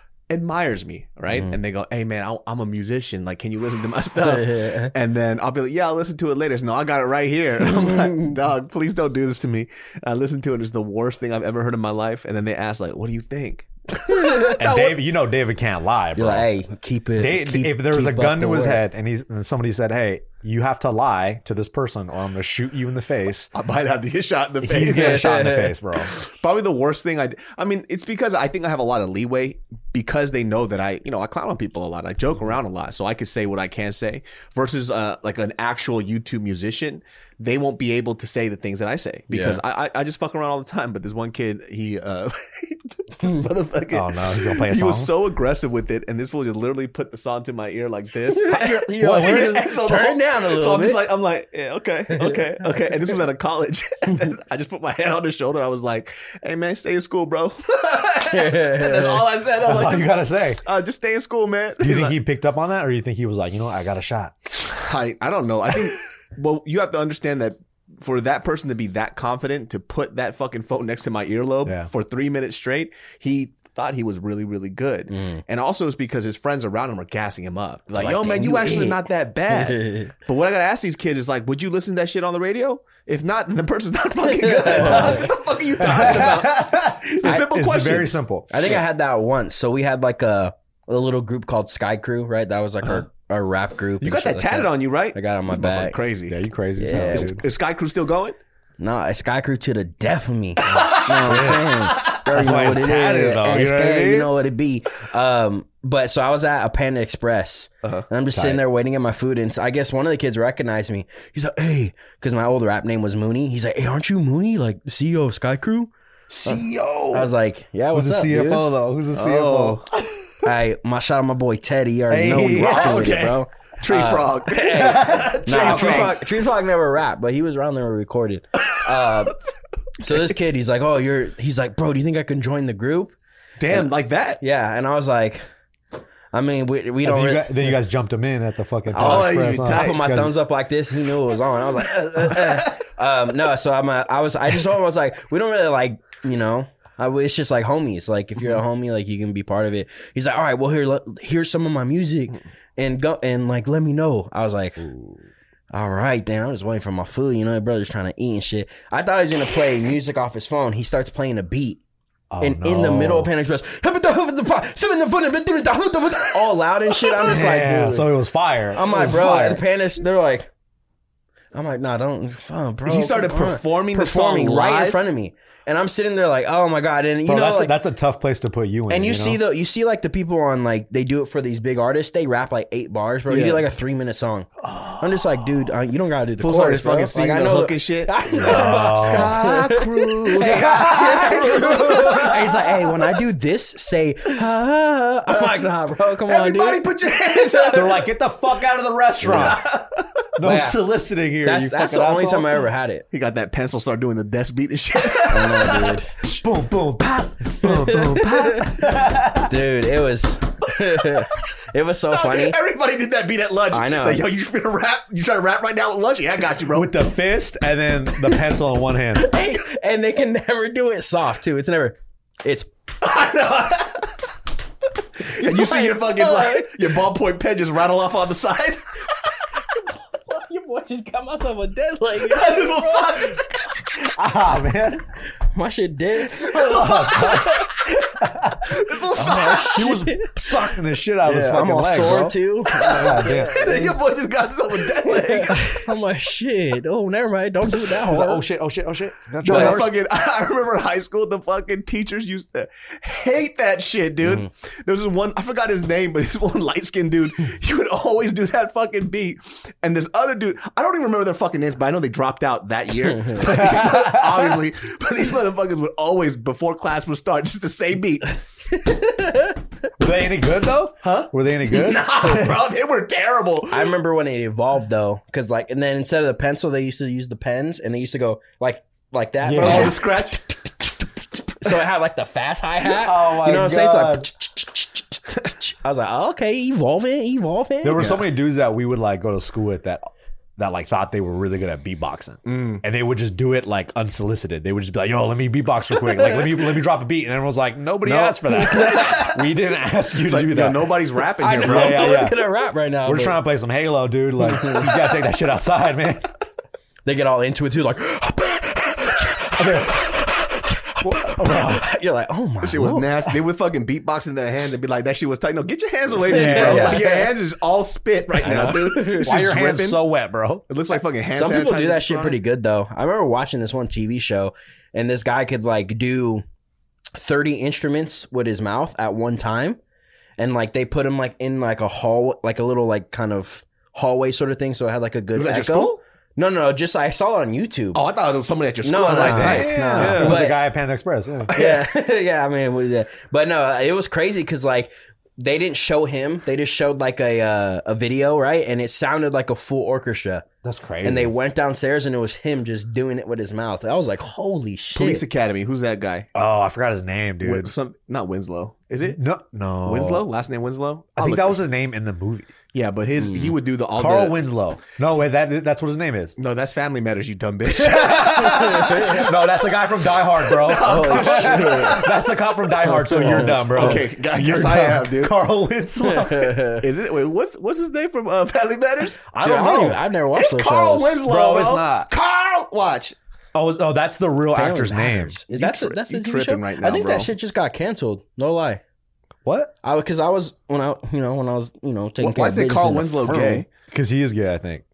admires me, right? And they go, "Hey, man, I, I'm a musician. Like, can you listen to my stuff?" and then I'll be like, "Yeah, I'll listen to it later." So, no, I got it right here. And I'm like, "Dog, please don't do this to me." I listen to it. It's the worst thing I've ever heard in my life. And then they ask, "Like, what do you think?" And David, you know David can't lie, You're bro. like, hey, keep it. Da- keep- if there was a keep up gun to the his work. head and he's and somebody said, "Hey, you have to lie to this person, or I'm going to shoot you in the face," I might have to get shot in the face. he's getting shot in the face, bro. probably the worst thing I. I mean, it's because I think I have a lot of leeway because they know that I, you know, I clown on people a lot. I joke around a lot, so I can say what I can say. Versus, uh, like an actual YouTube musician, they won't be able to say the things that I say because I, I, I just fuck around all the time. But this one kid, he, uh, this motherfucker, Oh, no, he's gonna play a he was song? so aggressive with it, and this fool just literally put the song to my ear like this. You're- you're like, And so the turn whole- it down a little So I'm bit. just like, I'm like, yeah, okay, okay, okay. And this was at a college. And then I just put my hand on his shoulder. I was like, hey, man, stay in school, bro. and that's all I said. I was That's all like, you just, gotta say. uh, just stay in school, man. Do you He's think like, he picked up on that, or you think he was like, you know, what, I got a shot? I, I don't know. I think, well, you have to understand that for that person to be that confident to put that fucking phone next to my earlobe Yeah. for three minutes straight, he thought he was really, really good. Mm. And also it's because his friends around him are gassing him up. Like, Like, yo, damn, man, you, you actually it." not that bad. but what I gotta ask these kids is like, would you listen to that shit on the radio? If not, then the person's not fucking good. what the fuck are you talking about? It's a simple it's question. very simple. I think I had that once. So we had like a a little group called Sky Crew, right? That was like our, our rap group. Uh-huh. you and got shit that like tatted on you, right? I got it on my This motherfucker back. Crazy. Yeah, you crazy. as Yeah. Uh, hell, It's- dude. Is Sky Crew still going? No, I Sky Crew to the death of me. you know what I'm saying? Girl, That's you know why what it's it tatted, is. though, you It's know what I gay, mean? you know what it be. Um, but so I was at a Panda Express, Uh-huh. and I'm just sitting Tight. there waiting at my food, and so I guess one of the kids recognized me. He's like, "Hey," because my old rap name was Mooney. He's like, "Hey, aren't you Mooney, like the CEO of Sky Crew?" CEO. I was like, "Yeah, Who's what's the up, CFO dude?" though? Who's the Oh. CFO? Hey, my shout out, my boy Teddy. You already know Hey, we rocking with okay. it, bro. Tree Frog. Tree uh, Nah, Tree Frogs. Frog, Tree Frog never rapped, but he was around there when we recorded. Uh, so this kid, he's like, "Oh, you're." He's like, "Bro, do you think I can join the group?" Damn, like that. Yeah, and I was like, "I mean, we we And don't." then, you Really, guys, then you guys jumped him in at the fucking. Oh, Express, you huh? tight. I put my You guys- thumbs up like this. He knew it was on. I was like, uh, uh, uh. um, "No." So I'm. A, I was. I just told him I was like, "We don't really like you know." I, it's just like homies. Like if you're a homie, like you can be part of it. He's like, all right, well here, let, here's some of my music, and go and like let me know. I was like, all right, then I'm just waiting for my food. You know, my brother's trying to eat and shit. I thought he was gonna play music off his phone. He starts playing a beat. Oh, and in the middle of no. Panic Express, all loud and shit. I'm just like, Yeah, dude. so it was fire. I'm It Oh, like, was bro, fire. at the Panic, they're like, I'm like, nah, don't, fuck, bro. he started come on." performing the performing song right in live. front of me, and I'm sitting there like, oh my god, and you Bro, know, that's, like, a, that's a tough place to put you in. and you, know? see the, you see like the people on like they do it for these big artists. They rap like eight bars, bro. You Yeah. do like a three minute song. I'm just like, dude, uh, you don't gotta do the Fools are chorus, just bro. fucking Like, singing I the know hook and shit. Oh. No. Sky Cruise. And He's like, hey, when I do this, say, ah. I'm like, nah, bro, come on, dude. Everybody put your hands up. They're like, get the fuck out of the restaurant. No Yeah. soliciting here. That's you that's the fucking only asshole. time I ever had it. He got that pencil, start doing the desk beat and shit. I know, boom, boom, pop, boom, boom, pop. dude. Dude, it was, it was so funny. Everybody did that beat at lunch. I know. Like, yo, you finna rap? You trying to rap right now at lunch? Yeah, I got you, bro. With the fist and then the pencil in one hand. and they can never do it soft too. It's never. It's I know. and you see your fucking like, your ballpoint pen just rattle off on the side. your boy just got myself a dead leg. Little son. Ah, man. My shit dead. Little son. He was sucking the shit out of his fucking I'm all leg, sore bro. too. God damn. Your boy just got himself a dead leg. I'm like shit. Oh, never mind. Don't do it that He's hard. like, oh shit, oh shit, oh shit. Not No, your the horse. fucking, I remember in high school, the fucking teachers used to hate that shit, dude. Mm-hmm. There was this one, I forgot his name, but this one light skinned dude, he would always do that fucking beat. And this other dude, I don't even remember their fucking names, but I know they dropped out that year. But these mother- obviously, but these motherfuckers would always, before class would start, just the same beat. Were they any good though? Huh? Were they any good? Nah, bro, they were terrible. I remember when it evolved though, because like, and then instead of the pencil, they used to use the pens, and they used to go like like that. Yeah. bro. All the scratch. So it had like the fast hi hat. Oh my you know what I'm God. saying? It's like I was like, oh, okay, evolving, evolving. There were so many dudes that we would like go to school with that that like thought they were really good at beatboxing, Mm. and they would just do it like unsolicited. They would just be like, "Yo, let me beatbox real quick. Like, let me let me drop a beat." And everyone's like, "Nobody No. asked for that. we didn't ask you to Like, do yo, that. nobody's rapping I here, know bro. Yeah, no yeah, one's yeah. gonna rap right now. We're just but trying to play some Halo, dude. Like, you gotta take that shit outside, man." They get all into it too, like oh, you're like, oh my. Shit was lord. nasty. They would fucking beatbox in their hands and be like, "That shit was tight." No, get your hands away from me, Yeah, bro. yeah. Like, your hands is all spit right now, dude. It's Why are just your hands dripping. so wet, bro? it looks like fucking hand Some people do sanitizer that shit on pretty it. good though. I remember watching this one TV show, and this guy could like do thirty instruments with his mouth at one time, and like they put him like in like a hall, like a little like kind of hallway sort of thing, so it had like a good Was that echo. your school? No, no, just I saw it on YouTube. Oh, I thought it was somebody at your school. No, I was no, like, no. "Damn." Nah. It was But- a guy at Panda Express. Yeah. yeah, yeah. I mean, we- yeah. but no, it was crazy because like they didn't show him; they just showed like a uh, a video, right? And it sounded like a full orchestra. That's crazy. And they went downstairs, and it was him just doing it with his mouth. I was like, "Holy shit!" Police Academy. Who's that guy? oh, I forgot his name, Win- dude. some, not Winslow. Is it No, no. Winslow? Last name Winslow. I I'll think look that it- was his name in the movie. Yeah, but his he would do the all Carl the. Winslow. No, wait, that that's what his name is. no, that's Family Matters. You dumb bitch. no, that's the guy from Die Hard, bro. Oh, Holy shit. That's the cop from Die Hard, so you're dumb, bro. Okay, I You're guess I dumb. have, dude. Carl Winslow. Is it? Wait, what's what's his name from uh, Family Matters? I Dude, don't I know. don't even- I've never watched It's those Carl shows. Winslow. Bro, it's not. Carl. Watch. Oh, oh, that's the real Family actor's name. Matters. That's You tri- that's you the TV tripping show? right I now, think bro. that shit just got canceled. No lie, What? I because I was when I you know when I was you know taking Why why care is of it business Carl in the Winslow firm. gay? Because he is gay, I think.